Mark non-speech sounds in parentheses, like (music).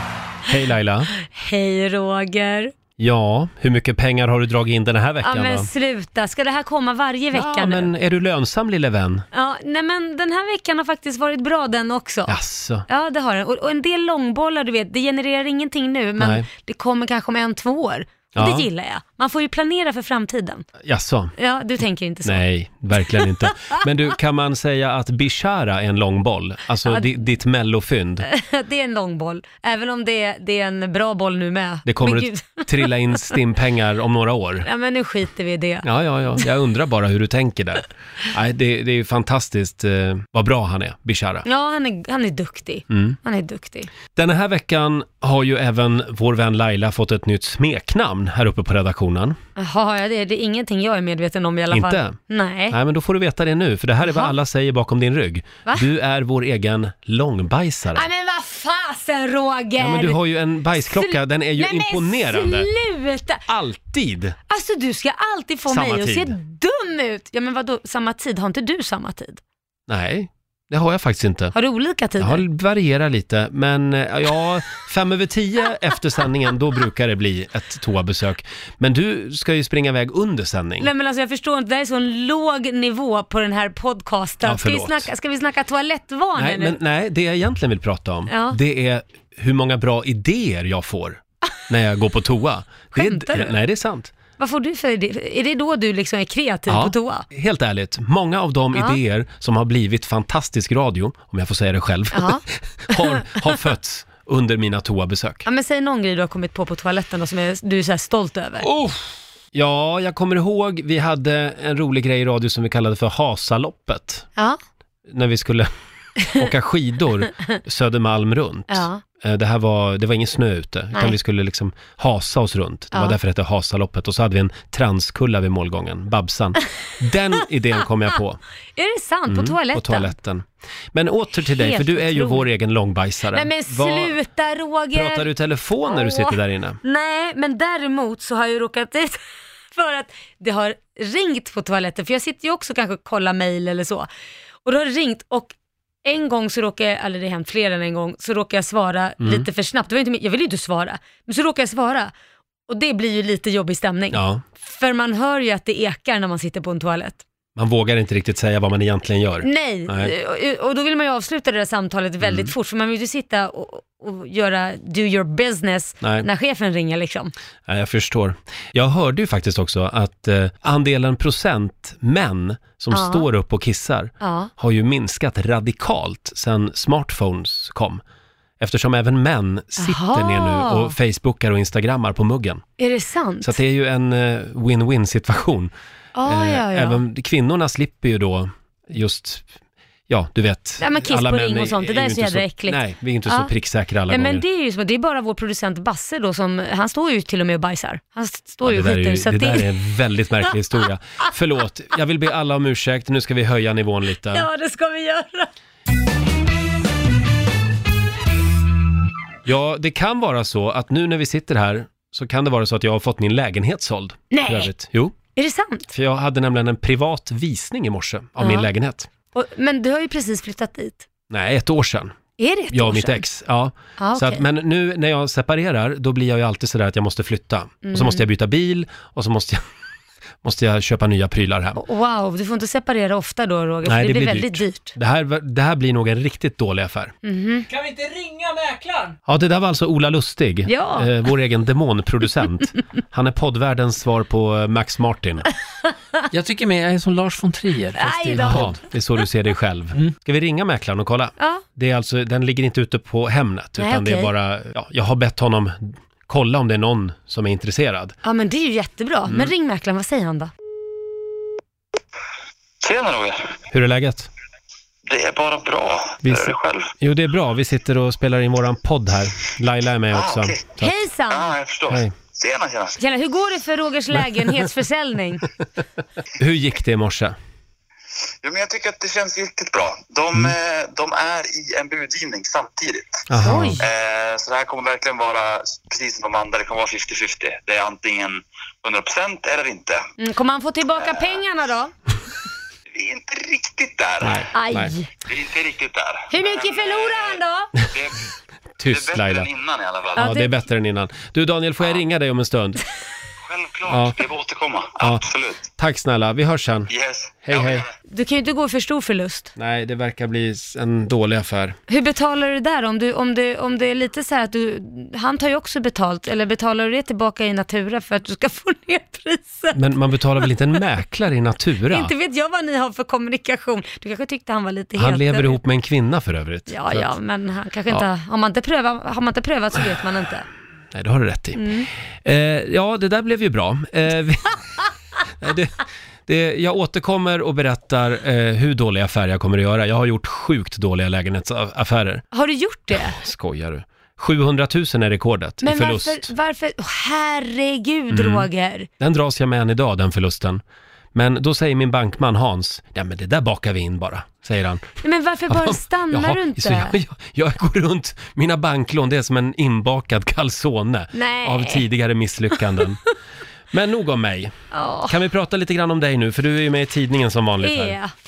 Hej Laila. Hej Roger. Ja, hur mycket pengar har du dragit in den här Ja veckan men då? sluta, ska det här komma varje vecka ja, nu? men är du lönsam lille vän? Ja, nej men den här veckan har faktiskt varit bra den också. Jaså? Ja det har den. Och, och en del långbollar du vet, det genererar ingenting nu men Nej. det kommer kanske om en, två år. Och Ja. det gillar jag. Man får ju planera för framtiden. Jaså? Ja, du tänker inte så. Nej, verkligen inte. Men du, kan man säga att Bishara är en långboll? Alltså di- ditt mellofynd. (laughs) det är en långboll. Även om det är, det är en bra boll nu med. Det kommer men (laughs) att (laughs) trilla in stimpengar om några år. Ja men nu skiter vi i det. Ja, ja, ja. Jag undrar bara hur du tänker där. Nej, det, det är ju fantastiskt eh, vad bra han är, Bishara. Ja, han är, han är duktig. Mm. Han är duktig. Den här veckan har ju även vår vän Laila fått ett nytt smeknamn här uppe på redaktionen. Jaha, har jag det? Det är ingenting jag är medveten om i alla fall. Inte? Nej. Nej, men då får du veta det nu, för det här är vad Eh. Jaha. alla säger bakom din rygg. Va? Ah, Du är vår egen långbajsare. Nej men vad fasen Roger! Ja, men du har ju en bajsklocka, den är ju Nej, imponerande. Men sluta! Alltid! Alltså du ska alltid få Samma mig att se tid. dum ut. Ja men vadå, samma tid? Har inte du samma tid? Nej, det har jag faktiskt inte. Har du olika tider? Jag har varierar lite, men eh, ja, fem över (laughs) tio efter sändningen, då brukar det bli ett toabesök. Men du ska ju springa iväg under sändning. Nej men alltså jag förstår inte, det här är så en låg nivå på den här podcasten. Ja, ska, vi förlåt. snacka, ska vi snacka toalettvanor Nej, nu? men, nej, det jag egentligen vill prata om, Ja. det är hur många bra idéer jag får när jag går på toa. Det Skämtar är, du? nej, det är sant. Vad får du för idé? Är det då du liksom är kreativ på toa? Helt ärligt, många av de Ja. idéer som har blivit fantastisk radio, om jag får säga det själv, Ja. (laughs) har, har fötts under mina toabesök. Ja men säg någon grej du har kommit på på toaletten då, som är, du är så här stolt över. Ja, jag kommer ihåg, vi hade en rolig grej i radio som vi kallade för Hasaloppet, Ja, när vi (laughs) skulle åka skidor Södermalm runt. ja. Eh, Det här var, det var ingen snö ute, utan Nej. vi skulle liksom hasa oss runt. Det var Ja. därför det hette Hasaloppet. Och så hade vi en transkulla vid målgången, (laughs) Babsan. Den idén kom jag på. Är det sant? på toaletten? Mm, På toaletten. Men åter till dig, Helt för du är ju otroligt. vår egen långbajsare. Nej men Vad- sluta Roger! Pratar du i telefon när du sitter där inne? Nej, men däremot så har jag ju råkat ut (laughs) för att det har ringt på toaletten, för jag sitter ju också kanske och kollar mail eller så. Och det har ringt och en gång så råkar jag, eller det har hänt fler än en gång, så råkar jag svara Mm. lite för snabbt. Det var inte, min- jag ville ju inte svara, men så råkar jag svara. Och det blir ju lite jobbig stämning. Ja, För man hör ju att det ekar när man sitter på en toalett. man vågar inte riktigt säga vad man egentligen gör. Nej, Eh, Och, och då vill man ju avsluta det där samtalet Mm. väldigt fort, för man vill ju inte sitta och, och göra do your business Nej. när chefen ringer liksom. Ja, jag förstår. Jag hörde ju faktiskt också att eh, andelen procent män som Ja. står upp och kissar Ja. har ju minskat radikalt sedan smartphones kom. Eftersom även män sitter Aha. ner nu och facebookar och instagrammar på muggen. Är det sant? Så att det är ju en eh, win-win situation. ah, Eh, ja, ja. Även kvinnorna slipper ju då just, ja du vet. Ja, men kiss på ring och sånt, det där ju är så inte jävla äckligt. Nej, vi är ju inte Ja. så pricksäkra alla Nej, gånger. Eh, men det är ju som, det är bara vår producent Basse då som, han står ju till och med och bajsar. Han st- står ju det och där, är skiter. ju, så det att det, där är en väldigt märklig historia. Förlåt, jag vill be alla om ursäkt. Nu ska vi höja nivån lite. (laughs) Ja, det ska vi göra. Ja, det kan vara så att nu när vi sitter här så kan det vara så att jag har fått min lägenhet såld. Nej. För övrigt. Jo, Är det sant? för jag hade nämligen en privat visning i morse av min Ja. lägenhet. Och, men du har ju precis flyttat dit. Nej, ett år sedan. Är det ett Jag år och mitt sedan? Ah, ex. Ja. Ja, Så okej. att, men nu när jag separerar, då blir jag ju alltid sådär att jag måste flytta. Och Mm. så måste jag byta bil och så måste jag, (laughs) måste jag köpa nya prylar hem. Wow, du får inte separera ofta då Roger, Nej, för det, det blir blir väldigt dyrt. Det här, det här blir nog en riktigt dålig affär. Mm. Kan vi inte ringa mäklaren? Ja, det där var alltså Ola Lustig, Ja. eh, vår egen (laughs) demonproducent. Han är poddvärldens svar på eh, Max Martin. Jag tycker mer jag är som Lars von Trier. fast Aj i- då. Ja, det är så du ser dig själv. Ska vi ringa mäklaren och kolla? Ja. Det är alltså, den ligger inte ute på Hemnet, Nej, utan det är okej. bara, ja, jag har bett honom kolla om det är någon som är intresserad. Ja, men det är ju jättebra. Mm. Men ring mäklaren, vad säger han då? Tjena Roger. Hur är läget? Det är bara bra. Vi Hur ser- är det själv? Jo, det är bra. Vi sitter och spelar in våran podd här. Laila är med Ah, också. okej. Så att- Ja, Hejsan! ah, jag förstår. Hej. Tjena, tjena. Tjena, hur går det för (laughs) Rogers lägenhetsförsäljning? Hur gick det i morse? Jo, men jag tycker att det känns riktigt bra. De, Mm. eh, de är i en budgivning samtidigt. Aha. Oj. Eh, så det här kommer verkligen vara precis som de andra. Det kommer vara 50-50. Det är antingen 100% eller inte. Mm, kommer han få tillbaka pengarna då? Vi är inte riktigt där. Aj. Nej. Vi är inte riktigt där. Hur mycket Men, eh, förlorar han då? Det, det Tyst är bättre Laila. än innan i alla fall. Ja, det är bättre än innan. Du Daniel, får jag ringa dig om en stund? Självklart, Ja. det får återkomma. Ja. Absolut. Tack snälla, vi hörs sen. Yes. Hej, Ja, hej. Du kan ju inte gå för stor förlust. Nej, det verkar bli s- en dålig affär. Hur betalar du där om, du, om, du, om det är lite så här att du, han tar ju också betalt, eller betalar du det tillbaka i natura för att du ska (laughs) få ner priset? Men man betalar väl inte en mäklare i Natura? Inte vet jag vad ni har för kommunikation. Du kanske tyckte han var lite Han het. lever ihop med en kvinna för övrigt. Ja, Så att- ja, men han kanske inte, har, man inte prövat, har man inte prövat så vet man inte. Nej, det har du rätt i. Mm. Eh, ja, det där blev ju bra. Eh, (laughs) vi... Nej, det, det, jag återkommer och berättar eh, hur dåliga affärer jag kommer att göra. Jag har gjort sjukt dåliga lägenhetsaffärer. Har du gjort det? Skojar du? 700 000 är rekordet i Men förlust. Mm. varför, varför, åh, herregud Roger. Den dras jag med än idag, den förlusten. Men då säger min bankman Hans, ja men det där bakar vi in bara, säger han. Nej, Men varför (laughs) bara stannar Jaha, du Så jag, (laughs) inte? jag, jag går runt, mina banklån, det är som en inbakad calzone Nej. av tidigare misslyckanden. Men nog om mig. Ja, Kan vi prata lite grann om dig nu? För du är ju med i tidningen som vanligt här. ja.